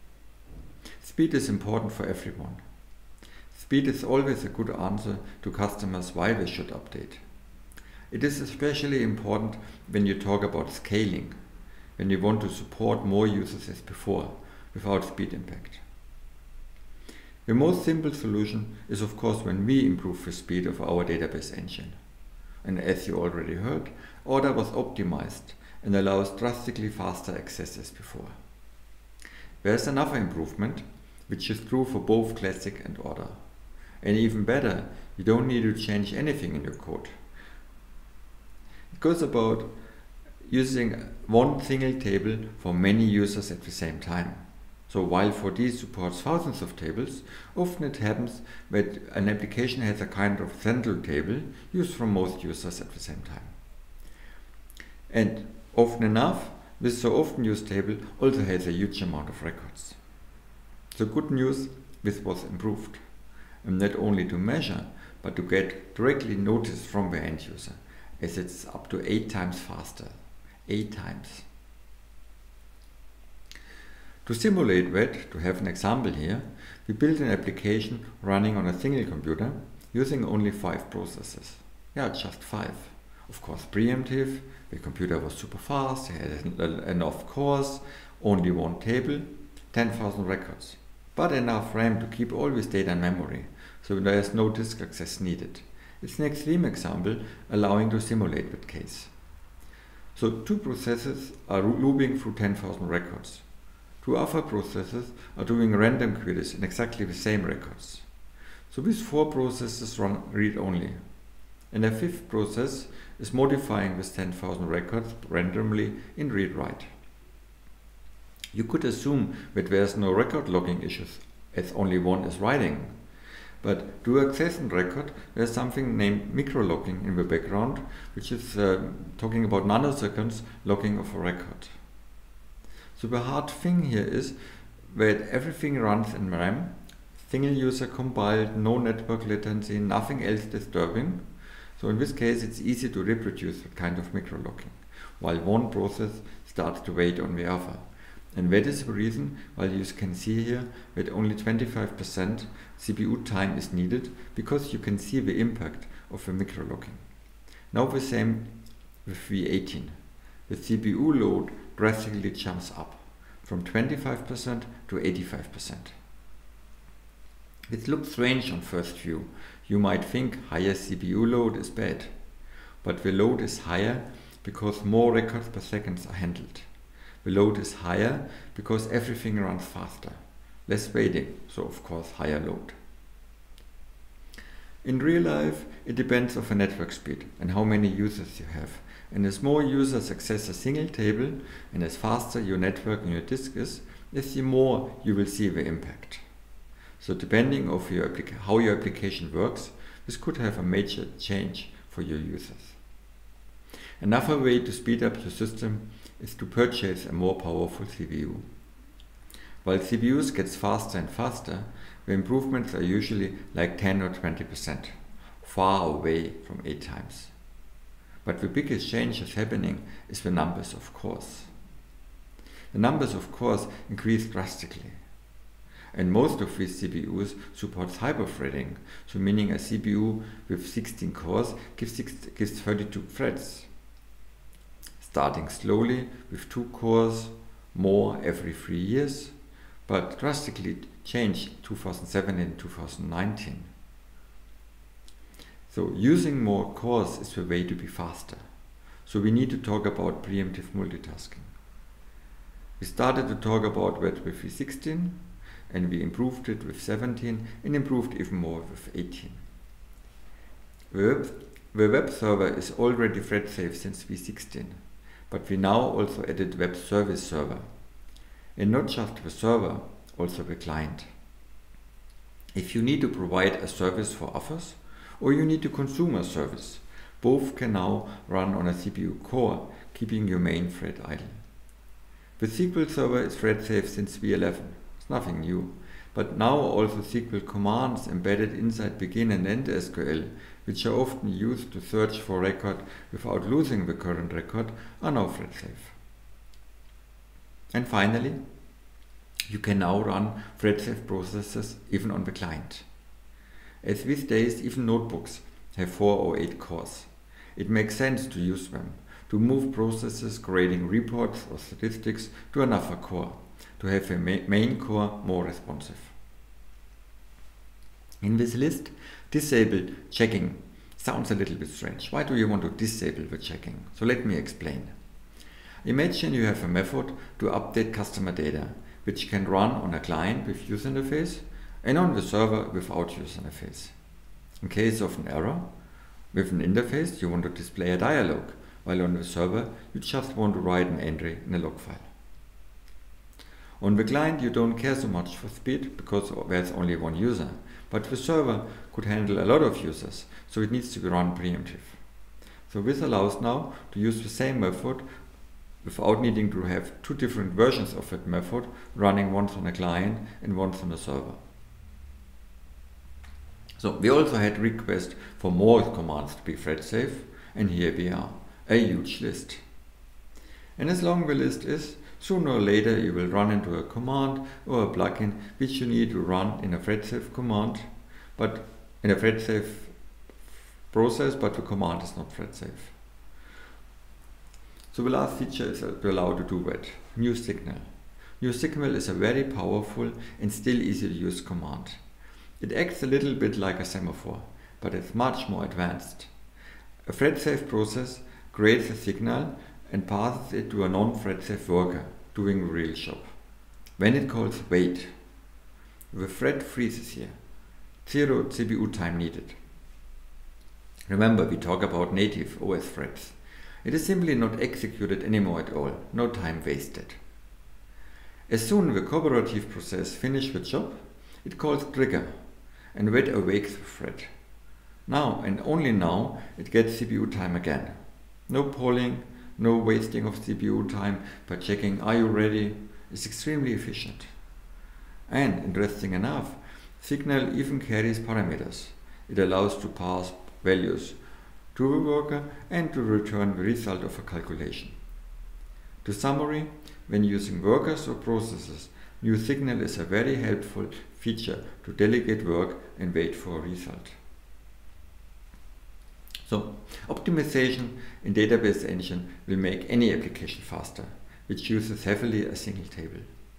Speed is important for everyone. Speed is always a good answer to customers why they should update. It is especially important when you talk about scaling, when you want to support more users as before without speed impact. The most simple solution is of course when we improve the speed of our database engine. And as you already heard, ORDA was optimized and allows drastically faster access as before. There's another improvement, which is true for both classic and ORDA. And even better, you don't need to change anything in your code. It goes about using one single table for many users at the same time. So while 4D supports thousands of tables, often it happens that an application has a kind of central table used for most users at the same time. And often enough, this so often used table also has a huge amount of records. The good news, this was improved. And not only to measure, but to get directly notice from the end user, as it's up to eight times faster. Eight times. To simulate that, to have an example here, we built an application running on a single computer using only five processes. Yeah, just five. Of course, preemptive, the computer was super fast, had enough cores, only one table, 10,000 records. But enough RAM to keep all this data in memory, so there is no disk access needed. It's an extreme example allowing to simulate that case. So two processes are looping through 10,000 records. Two other processes are doing random queries in exactly the same records. So these four processes run read-only. And a fifth process is modifying this 10,000 records randomly in read-write. You could assume that there's no record locking issues as only one is writing. But to access a record, there's something named microlocking in the background, which is uh, talking about nanoseconds logging of a record. So the hard thing here is that everything runs in RAM, single user compiled, no network latency, nothing else disturbing. So in this case, it's easy to reproduce that kind of microlocking, while one process starts to wait on the other. And that is the reason why you can see here that only 25% CPU time is needed because you can see the impact of the microlocking. Now the same with V18. The CPU load drastically jumps up from 25% to 85%. It looks strange on first view. You might think higher CPU load is bad, but the load is higher because more records per second are handled. The load is higher because everything runs faster. Less waiting, so of course higher load. In real life, it depends on the network speed and how many users you have. And as more users access a single table and as faster your network and your disk is, the more you will see the impact. So depending on your how your application works, this could have a major change for your users. Another way to speed up your system is to purchase a more powerful CPU. While CPUs gets faster and faster, the improvements are usually like 10 or 20%, far away from 8 times. But the biggest change that's happening is the numbers of cores. The numbers of cores increase drastically. And most of these CPUs supports hyperthreading, so meaning a CPU with 16 cores gives, six, gives 32 threads. Starting slowly with two cores, more every three years, but drastically changed 2007 and 2019. So using more cores is the way to be faster. So we need to talk about preemptive multitasking. We started to talk about with V16 and we improved it with 17 and improved even more with 18. The web server is already thread safe since V16, but we now also added web service server. And not just the server, also the client. If you need to provide a service for others, or you need to consume a service. Both can now run on a CPU core, keeping your main thread idle. The SQL Server is thread safe since V11. Nothing new. But now also SQL commands embedded inside begin and end SQL, which are often used to search for record without losing the current record, are now thread safe. And finally, you can now run thread-safe processes even on the client. As these days even notebooks have 4 or 8 cores, it makes sense to use them to move processes creating reports or statistics to another core, to have a main core more responsive. In this list, disable checking sounds a little bit strange. Why do you want to disable the checking? So let me explain. Imagine you have a method to update customer data, which can run on a client with user interface and on the server without user interface. In case of an error, with an interface you want to display a dialog, while on the server you just want to write an entry in a log file. On the client you don't care so much for speed because there's only one user, but the server could handle a lot of users, so it needs to be run preemptive. So this allows now to use the same method without needing to have two different versions of that method running once on a client and once on a server. So we also had requests for more commands to be thread safe and here we are, a huge list. And as long the list is, sooner or later you will run into a command or a plugin which you need to run in a thread safe command, but in a thread safe process, but the command is not thread safe. So the last feature is to allow to do that. New signal. New signal is a very powerful and still easy to use command. It acts a little bit like a semaphore, but it's much more advanced. A thread-safe process creates a signal and passes it to a non-thread-safe worker doing real job. When it calls wait, the thread freezes here. Zero CPU time needed. Remember, we talk about native OS threads. It is simply not executed anymore at all, no time wasted. As soon the cooperative process finishes the job, it calls trigger and wait awakes the thread. Now and only now it gets CPU time again. No polling, no wasting of CPU time by checking are you ready is extremely efficient. And interesting enough, Signal even carries parameters. It allows to pass values to the worker and to return the result of a calculation. To summary, when using workers or processes, New Signal is a very helpful feature to delegate work and wait for a result. So, optimization in database engine will make any application faster, which uses heavily a single table.